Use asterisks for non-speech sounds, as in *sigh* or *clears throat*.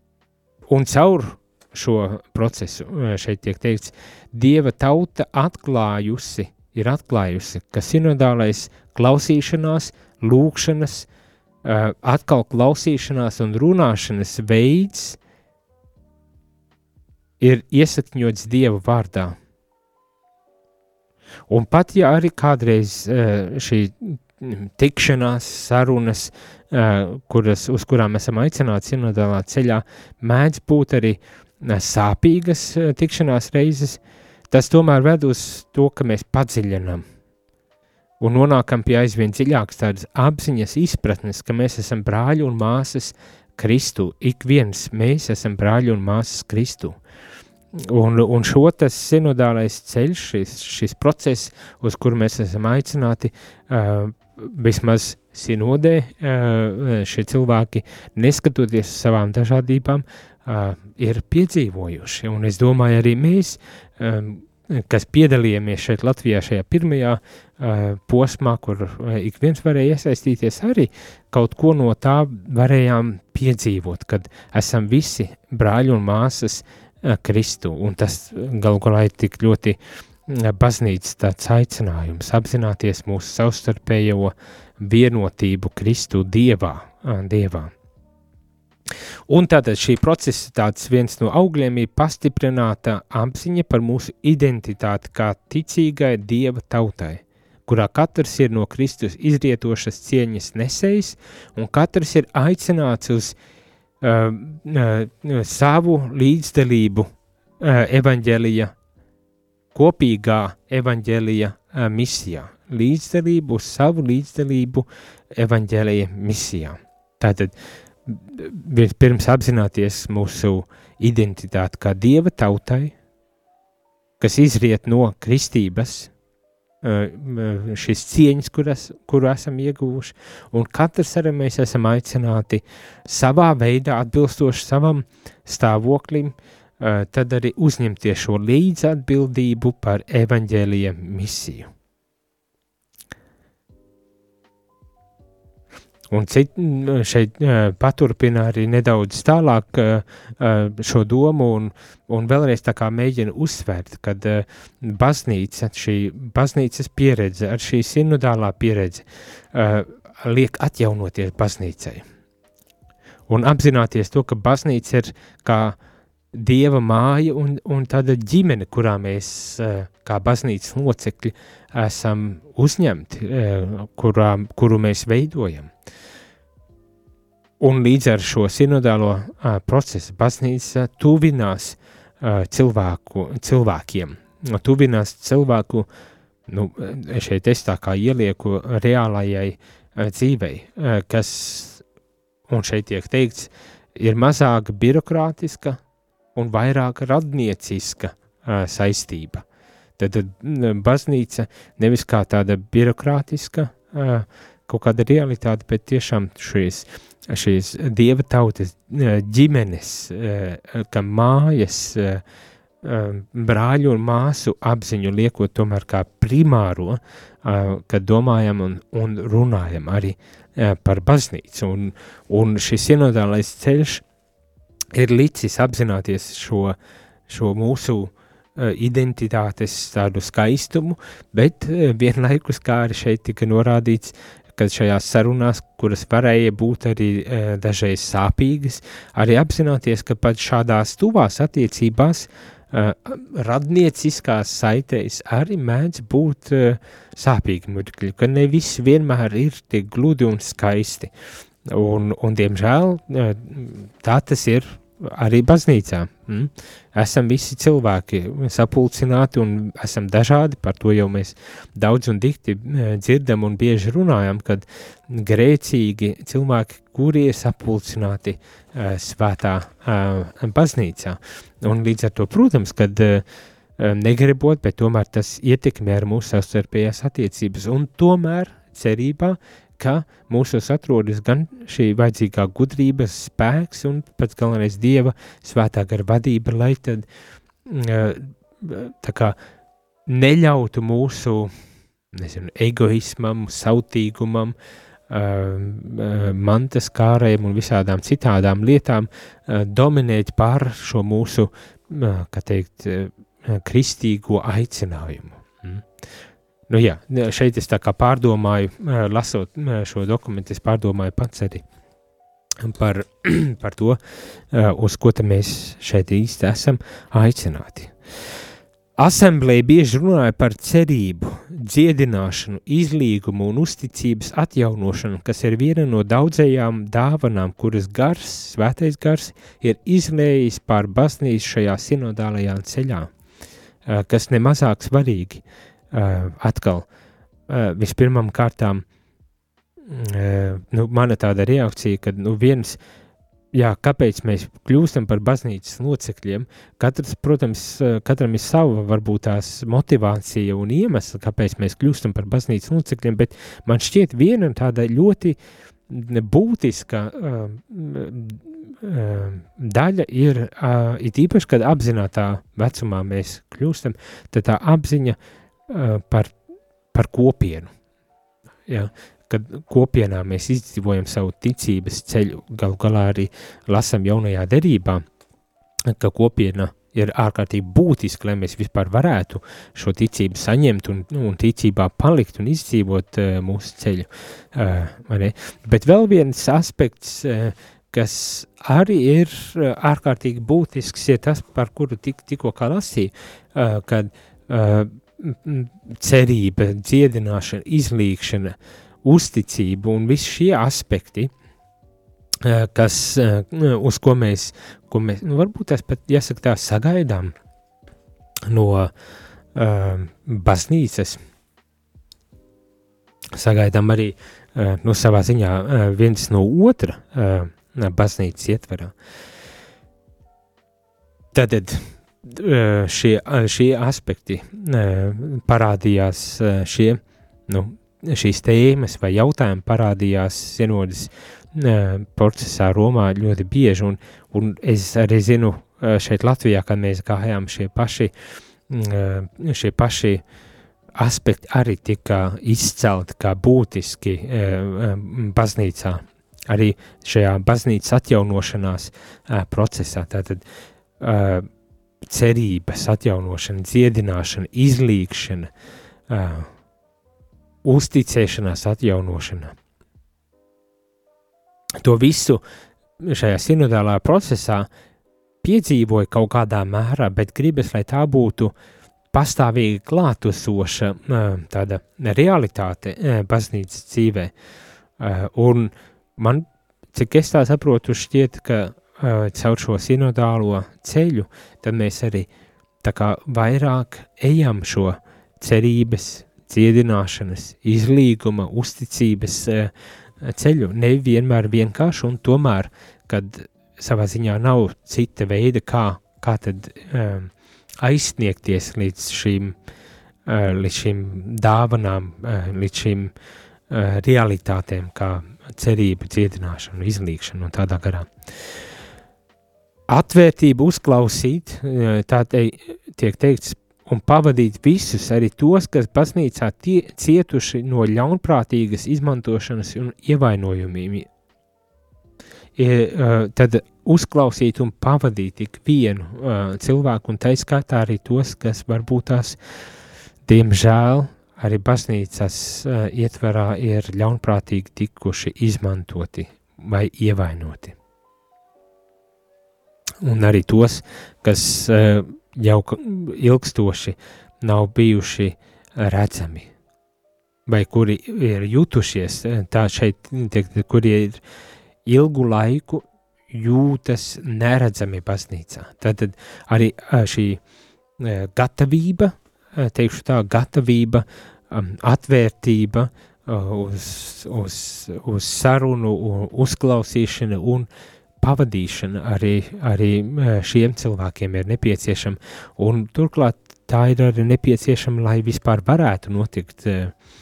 un caur šo procesu. Šeit tiek teikts, Dieva tauta atklājusi, ir atklājusi, ka sinodālais klausīšanās, lūkšanas, atkal klausīšanās un runāšanas veids ir iesakņots Dieva vārdā. Un pat ja arī kādreiz šī tikšanās, sarunas, kuras, uz kurām esam aicināti sinodālā ceļā, mēdz būt arī sāpīgas tikšanās reizes, tas tomēr ved uz to, ka mēs padziļinām un nonākam pie aizvien dziļākas tādas apziņas, izpratnes, ka mēs esam brāļi un māsas Kristu. Ik viens mēs esam brāļi un māsas Kristu. Un, un šo tas sinodālais ceļš, šis, šis process, uz kuru mēs esam aicināti, uh, vismaz sinodē šie cilvēki, neskatoties uz savām dažādībām, ir piedzīvojuši. Un es domāju, arī mēs, kas piedalījāmies šeit Latvijā šajā pirmajā posmā, kur ik viens varēja iesaistīties, arī kaut ko no tā varējām piedzīvot, kad esam visi brāļi un māsas Kristu, un tas galu galā ir tik ļoti uh, baznīcas tāds aicinājums apzināties mūsu savstarpējo vienotību Kristu Dievā. Dievā. Un tātad šī procesa tāds viens no augļiem ir pastiprināta apziņa par mūsu identitāti kā ticīgai Dieva tautai, kurā katrs ir no Kristus izrietošas cieņas nesējs, un katrs ir aicināts uz uh, uh, savu līdzdalību uh, evaņģēlija kopīgā evaņģēlija misijā, līdzdalību uz savu līdzdalību evaņģēlija misijā. Tātad vispirms apzināties mūsu identitāti kā dieva tautai, kas izriet no kristības, šīs cieņas, kuras, kuru esam ieguvuši, un katrs arī mēs esam aicināti savā veidā atbilstoši savam stāvoklim, Eh, tad arī uzņemties šo līdzatbildību par evaņģēlija misiju. Un cit, šeit paturpina arī nedaudz tālāk eh, šo domu un, un vēlreiz tā kā mēģina uzsvērt, kad baznīca, šī baznīcas pieredze, ar šī sinodālā pieredze liek atjaunoties baznīcai. Un apzināties to, ka baznīca ir kā dieva māja un, un tāda ģimene, kurā mēs, kā baznīcas locekļi, esam uzņemti, eh, kurā, kuru mēs veidojam. Un līdz ar šo sinodālo procesu baznīca tuvinās cilvēku, cilvēkiem, tuvinās cilvēku, nu, šeit es tā kā ielieku reālajai uh, dzīvei, kas, un šeit tiek teikts, ir mazāk birokrātiska, un vairāk radnieciska saistība. Tad, tad baznīca nevis kā tāda birokrātiska uh, kaut kāda realitāte, bet tiešām šīs, šīs dieva tautas ģimenes, uh, ka mājas, brāļu un māsu apziņu liekot tomēr kā primāro, kad domājam un, un runājam arī par baznīcu. Un, un šis sinodālais ceļš ir licis apzināties šo, šo mūsu uh, identitātes tādu skaistumu, bet uh, vienlaikus, kā arī šeit tika norādīts, ka šajās sarunās, kuras varēja būt arī uh, dažreiz sāpīgas, arī apzināties, ka pat šādās tuvās attiecībās uh, radnieciskās saitēs arī mēdz būt uh, sāpīgi mirkļi, ka ne viss vienmēr ir tik gludi un skaisti. Un, un diemžēl, tā tas ir arī baznīcā. Mm? Esam visi cilvēki sapulcināti un esam dažādi, par to jau mēs daudz un dikti eh, dzirdam un bieži runājam, kad grēcīgi cilvēki, kuri ir sapulcināti uh, svētā uh, baznīcā. Un līdz ar to, protams, kad uh, negribot, bet tomēr tas ietekmē ar mūsu savstarpējās attiecības un tomēr cerībā, ka mūsos atrodas gan šī vajadzīgā gudrības spēks un pats galvenais Dieva svētā gara vadība, lai tad tā kā neļautu mūsu, nezinu, egoismam, sautīgumam, mantas kārēm un visādām citādām lietām dominēt pār šo mūsu, kā teikt, kristīgo aicinājumu. Nu jā, šeit es tā kā pārdomāju, lasot šo dokumentu, es pārdomāju pats arī par, *clears throat* par to, uz ko mēs šeit īsti esam aicināti. Asemblēja bieži runāja par cerību, dziedināšanu, izlīgumu un uzticības atjaunošanu, kas ir viena no daudzajām dāvanām, kuras gars, svētais gars, ir izlējis pār baznīcu šajā sinodālajā ceļā, kas nemazāk svarīgi. Atkal, vispirmām kārtām, nu, mana tāda reakcija, kad nu, viens jā, kāpēc mēs kļūstam par baznīcas locekļiem. Katrs, protams, katram ir sava varbūt tās motivācija un iemesls, kāpēc mēs kļūstam par baznīcas locekļiem, bet man šķiet viena tāda ļoti būtiska uh, uh, daļa ir, uh, it īpaši, kad apzinātā vecumā mēs kļūstam, tad tā apziņa uh, par, par kopienu. Ja? kad kopienā mēs izdzīvojam savu ticības ceļu, galu galā arī lasam jaunajā derībā, ka kopiena ir ārkārtīgi būtiski, lai mēs vispār varētu šo ticību saņemt un, nu, un ticībā palikt un izdzīvot uh, mūsu ceļu. Uh, Bet vēl viens aspekts, uh, kas arī ir uh, ārkārtīgi būtisks, ir tas, par kuru tik, tikko lasīju, uh, kad uh, cerība, dziedināšana, izlīkšana, uzticību un visi šie aspekti, eh, kas, eh, uz ko mēs, ko mēs nu, varbūt tas pat jāsaka tā sagaidām no uh, baznīcas, sagaidām arī uh, no savā ziņā uh, viens no otra uh, baznīcas ietverā. Tātad šie, šie aspekti parādījās, šie nu, šīs tēmas vai jautājumi parādījās senodas procesā Romā ļoti bieži, un, un es arī zinu šeit Latvijā, kad mēs gājām šie paši, šie paši aspekti arī tika izcelti kā būtiski baznīcā, arī šajā baznīcas atjaunošanās procesā. Tātad cerības atjaunošana, dziedināšana, izlīkšana, uzticēšanās atjaunošana. To visu šajā sinodālā procesā piedzīvoja kaut kādā mērā, bet gribas, lai tā būtu pastāvīgi klātesoša tāda realitāte baznīcas dzīvē. Un man, cik es tā saprotu, šķiet, ka caur šo sinodālo ceļu, tad mēs arī vairāk ejam šo cerības, dziedināšanas, izlīguma, uzticības ceļu. Nevienmēr vienkārši, un tomēr, kad savā ziņā nav cita veida, kā, kā tad um, aizsniegties līdz šīm, uh, līdz šīm dāvanām, uh, līdz šīm uh, realitātēm, kā cerība, dziedināšana, izlīgšana un tādā garā. Atvērtība uzklausīt, tā te, tiek teikts, un pavadīt visus, arī tos, kas baznīcā tie, cietuši no ļaunprātīgas izmantošanas un ievainojumiem. I, uh, tad uzklausīt un pavadīt ik vienu uh, cilvēku, un tā skaitā arī tos, kas varbūt tās, diemžēl, arī baznīcas uh, ietverā ir ļaunprātīgi tikuši izmantoti vai ievainoti. Un arī tos, kas uh, jau ilgstoši nav bijuši redzami, vai kuri ir jutušies tā šeit, kuri ir ilgu laiku jūtas neredzami baznīcā. Tad arī šī gatavība, teikšu tā, gatavība, atvērtība uz, uz, uz sarunu, uzklausīšanu un pavadīšana arī, arī šiem cilvēkiem ir nepieciešama, un turklāt tā ir arī nepieciešama, lai vispār varētu notikt,